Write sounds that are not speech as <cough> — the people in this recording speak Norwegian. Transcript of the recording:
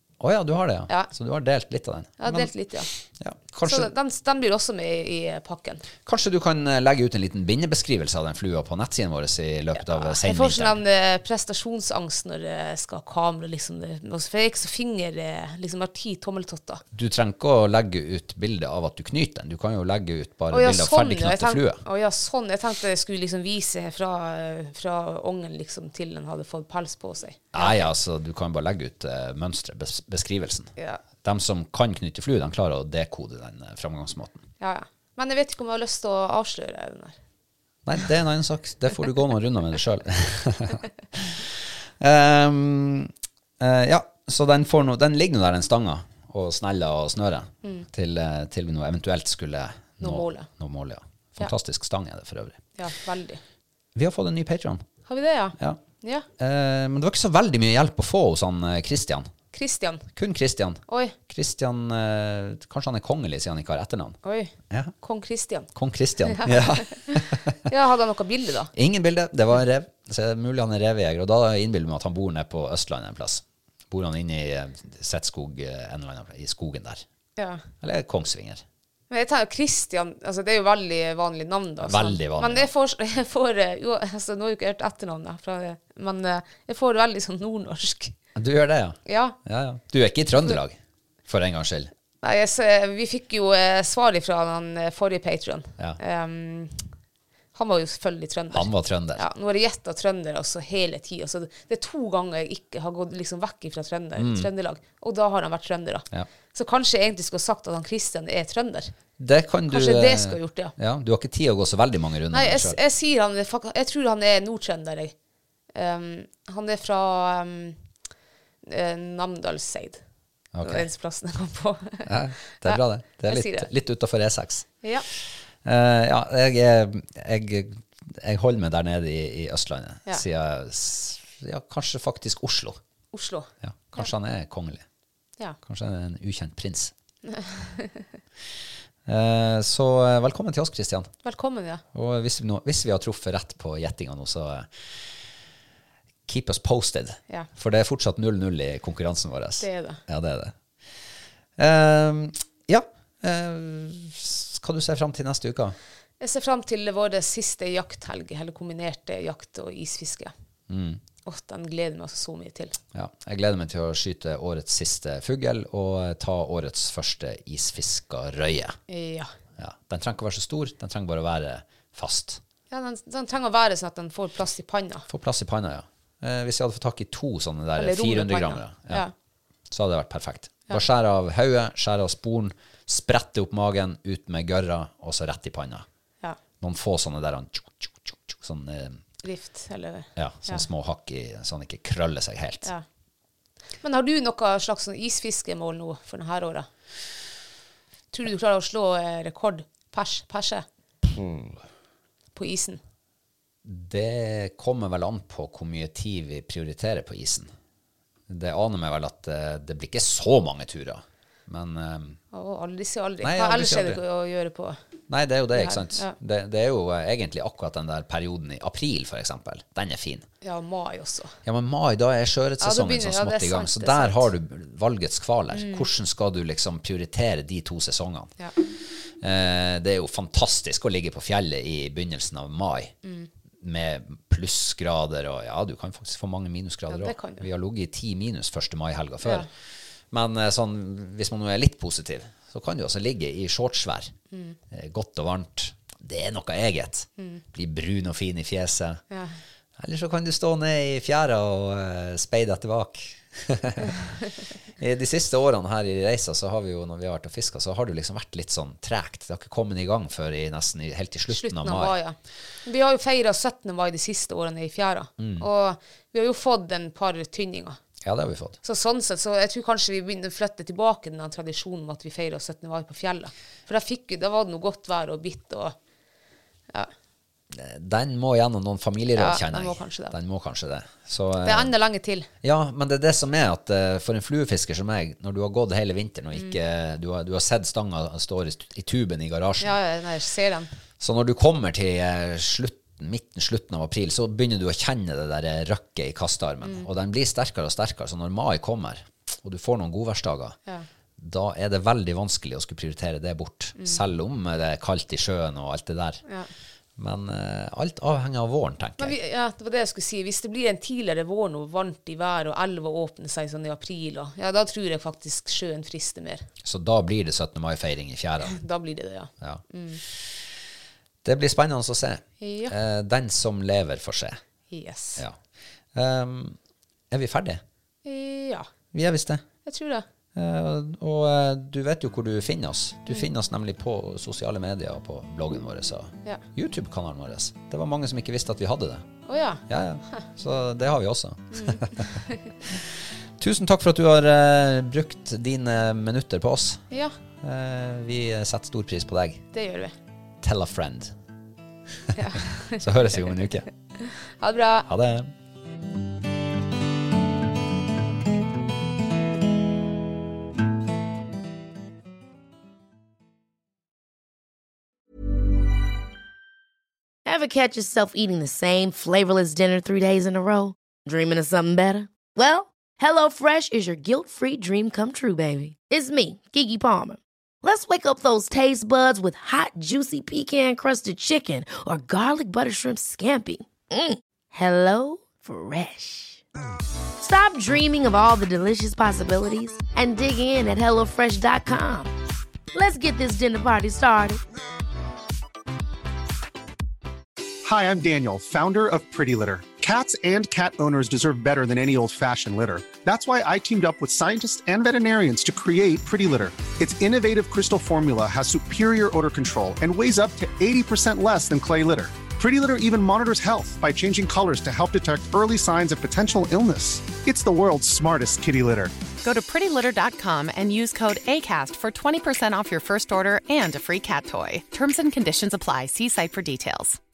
Å ja, du har det, ja. Ja. Så du har delt litt av den. Jeg har Men- delt litt, ja. Ja, kanskje, Så den, den blir også med i, i pakken. kanskje du kan eh, legge ut en liten bindebeskrivelse av den flua på nettsiden vår i løpet av eh, Jeg får sånn senvinteren. den eh, prestasjonsangst når jeg skal ha kamera, liksom. Det- nå- For jeg er ikke så finger eh, liksom, Jeg har ti tommeltotter. Du trenger ikke å legge ut bilde av at du knyter den. Du kan jo legge ut bare Å ja, bilde av sånn, ja. Jeg ferdigknøtte tenkte, flue. å ja, sånn. Jeg tenkte jeg skulle liksom vise fra, eh, fra ungen liksom, til den hadde fått pels på seg. Nei, altså, du kan bare legge ut uh, mønstret, bes beskrivelsen. Ja. De som kan knytte flue, de klarer å dekode den eh, framgangsmåten. Ja, ja. Men jeg vet ikke om jeg har lyst til å avsløre den der. Nei, det er en annen sak. Det får du gå noen runder med deg sjøl. <laughs> Ehm, eh, ja, så den, får nå- den ligger nå der, den stanga, og sneller og snører, til, eh, til vi nå eventuelt skulle Nå målet. nå målet, ja. Fantastisk stang er det for øvrig. Ja, veldig. Vi har fått en ny patron. Har vi det, ja? Ja. Ja. Eh, men det var ikke så veldig mye hjelp å få hos han eh, Christian. Christian. Kun Christian. Oi. Christian eh, Kanskje han er kongelig siden han ikke har etternavn? Oi. Ja. Kong Christian. Kong Christian. <laughs> Ja. Ja, hadde han noe bilde, da? Ingen bilde. Det var en rev. Så det er mulig han er revejeger. Og da innbiller jeg meg at han bor nede på Østlandet en plass. Bor han inne i eh, Setskog eh, en eller annen plass, i skogen der. Ja. Eller Kongsvinger. Men jeg tar jo Christian altså Det er jo veldig vanlig navn, da. sant? Veldig vanlig Men jeg får, <laughs> jeg får eh, jo, altså, Nå har jeg ikke hørt etternavnet, fra det, men eh, jeg får veldig sånn nordnorsk. <laughs> Du gjør det, ja. Ja. ja, ja. Du er ikke i Trøndelag, for en gangs skyld. Nei, jeg, ser- vi fikk jo eh, svar fra den eh, forrige patron. Ja. han var jo selvfølgelig trønder. Han var trønder. Ja, nå har jeg gjetta trønder altså, hele tida. Så det, det er to ganger jeg ikke har gått liksom, vekk fra trønder, Trøndelag, og da har han vært trønder. da. Mm. Ja. Så kanskje jeg egentlig skulle ha sagt at han Kristian er trønder. Det kan du Kanskje det eh, skulle jeg gjort, ja. Du har ikke tid å gå så veldig mange runder Nei, med jeg, deg selv. jeg sier han er fak- Jeg tror han er nordtrønder, jeg. Um, han er fra um, eh, Namdalseid. Ok. Det var eneste plassen jeg kom på. Ja, det er bra, det. Det er jeg sier litt, det. litt E utafor E6. <laughs> ja. Eh, ja, jeg, er- jeg, jeg holder meg der nede i, i Østlandet, Ja. siden s- ja, kanskje faktisk Oslo. Oslo. Ja, kanskje han er kongelig. Ja. Kanskje han er en ukjent <laughs> prins. Eh, så eh, velkommen til oss, Kristian. Velkommen, ja. Og hvis vi, nå, hvis vi har truffet rett på gjettinga nå, så eh, keep us posted. Ja. For det er fortsatt 0-0 i konkurransen vår. Det er det. Ja, det er det. Eh, ja. eh, hva du ser fram til neste uke? Jeg ser fram til vår siste jakthelg, eller kombinerte jakt og isfiske. Mm. Åh, den gleder jeg meg så mye til. Ja, jeg gleder meg til å skyte årets siste fugl og eh, ta årets første isfiskarøye. Ja. Ja, den trenger ikke å være så stor, den trenger bare å være fast. ja den, den trenger å være sånn at den får plass i panna. Få plass i panna, ja. Eh, hvis jeg hadde fått tak i to sånne der Eller rom i 400 panna. grammere, ja, Ja. så hadde det vært perfekt. Bare skjære av hodet, skjære av sporen, sprette opp magen, ut med gørra, og så rett i panna. Ja. Noen få sånne der, han, tjuk, tjuk, tjuk, tjuk, sånn, eh, Rift, eller ja, sånne små hakk i, sånn ikke krøller seg helt. Ja. Men har du noe slags sånn isfiskemål nå for denne året? Tror du du klarer å slå eh, rekord pers, perse på isen? Det kommer vel an på hvor mye tid vi prioriterer på isen. Det aner meg vel at eh, det blir ikke så mange turer. Men eh, Å, aldri si aldri. Nei, Hva aldri ellers si er det aldri. å gjøre på? nei, det er jo det, ikke her, sant? ja. Det, det er jo eh, egentlig akkurat den der perioden i april, for eksempel. Den er fin. Ja, mai også. Ja, men mai, da er Ja, da sjøørretsesongen sånn begynner- ja, smått det er i gang. Så sant, det er der sant. Mm. har du valgets kvaler. Hvordan skal du liksom prioritere de to sesongene? Ja. Eh, det er jo fantastisk å ligge på fjellet i begynnelsen av mai. Mm. Med plussgrader og Ja, du kan faktisk få mange minusgrader Ja, det òg. kan du. Vi har ligget i ti minus første mai-helga før. Men eh, sånn, hvis man nå er litt positiv, så kan du også ligge i shortsvær. Mm. Eh, godt og varmt. Det er noe eget. Bli brun og fin i fjeset. Ja. Eller så kan du stå ned i fjæra og eh, speide etter bak. I de siste årene her i reisa, så har vi jo, når vi har vært og fiska, så har det jo liksom vært litt sånn tregt. Det har ikke kommet i gang før i nesten i, helt til slutten, slutten av av mai. mai. ja. Vi har jo feira 17. mai de siste årene i fjæra, Hmm. og vi har jo fått en par tynninger. Ja, det har vi fått. Så sånn sett, så jeg tror kanskje vi begynner å flytte tilbake den der tradisjonen med at vi feirer 17. mai på fjellet. For da fikk vi, da var det noe godt vær og bitt og ja. Eh, Den må gjennom noen familieråd, Ja, den kjenner jeg. må kanskje det. Den må kanskje det. Så, eh, Det er enda lenge til. Ja, men det er det som er at eh, for en fluefisker som meg, når du har gått hele vinteren og ikke Mm. du, har, du har sett stanga står i, st- i tuben i garasjen, Ja, ja, nei, jeg ser den. så når du kommer til eh, slutten, midten, slutten av april, så begynner du å kjenne det der eh, røkket i kastearmen, Mm. og den blir sterkere og sterkere, så når mai kommer, og du får noen godværsdager, da er det veldig vanskelig å skulle prioritere det bort, Mm. selv om eh, det er kaldt i sjøen og alt det der. Men eh, alt avhenger av våren, tenker jeg. Men vi, ja, det var det jeg skulle si. Hvis det blir en tidligere vår nå, varmt i været, og elva åpner seg sånn i april, og, ja, da tror jeg faktisk sjøen frister mer. Så da blir det 17. mai-feiring i fjæra. <laughs> Da blir det det, ja. Ja. Mm. Det blir spennende å se. Ja. Eh, den som lever, får se. Yes. Ja. Ehm, er vi ferdige? Ja, Vi er visst det. jeg tror det. Eh, og eh, du vet jo hvor du finner oss. Du finner oss nemlig på sosiale medier og på bloggen vår og Ja. YouTube-kanalen vår. Det var mange som ikke visste at vi hadde det. Å ja. Ja, ja. Så det har vi også. <laughs> Tusen takk for at du har eh, brukt dine eh, minutter på oss. Ja, Eh, vi setter stor pris på deg. det gjør vi. Tell a friend. <laughs> Så høres vi om en uke. Ha det bra. Ha det. Ever catch yourself eating the same flavorless dinner three days in a row? Dreaming of something better? Well, HelloFresh is your guilt free dream come true, baby. It's me, Kiki Palmer. Let's wake up those taste buds with hot, juicy pecan crusted chicken or garlic butter shrimp scampi. Mm. Hello Fresh. Stop dreaming of all the delicious possibilities and dig in at HelloFresh.com. Let's get this dinner party started. Hi, I'm Daniel, founder of Pretty Litter. Cats and cat owners deserve better than any old fashioned litter. That's why I teamed up with scientists and veterinarians to create Pretty Litter. Its innovative crystal formula has superior odor control and weighs up to 80% less than clay litter. Pretty Litter even monitors health by changing colors to help detect early signs of potential illness. It's the world's smartest kitty litter. Go to prettylitter.com and use code ACAST for 20% off your first order and a free cat toy. Terms and conditions apply. See site for details.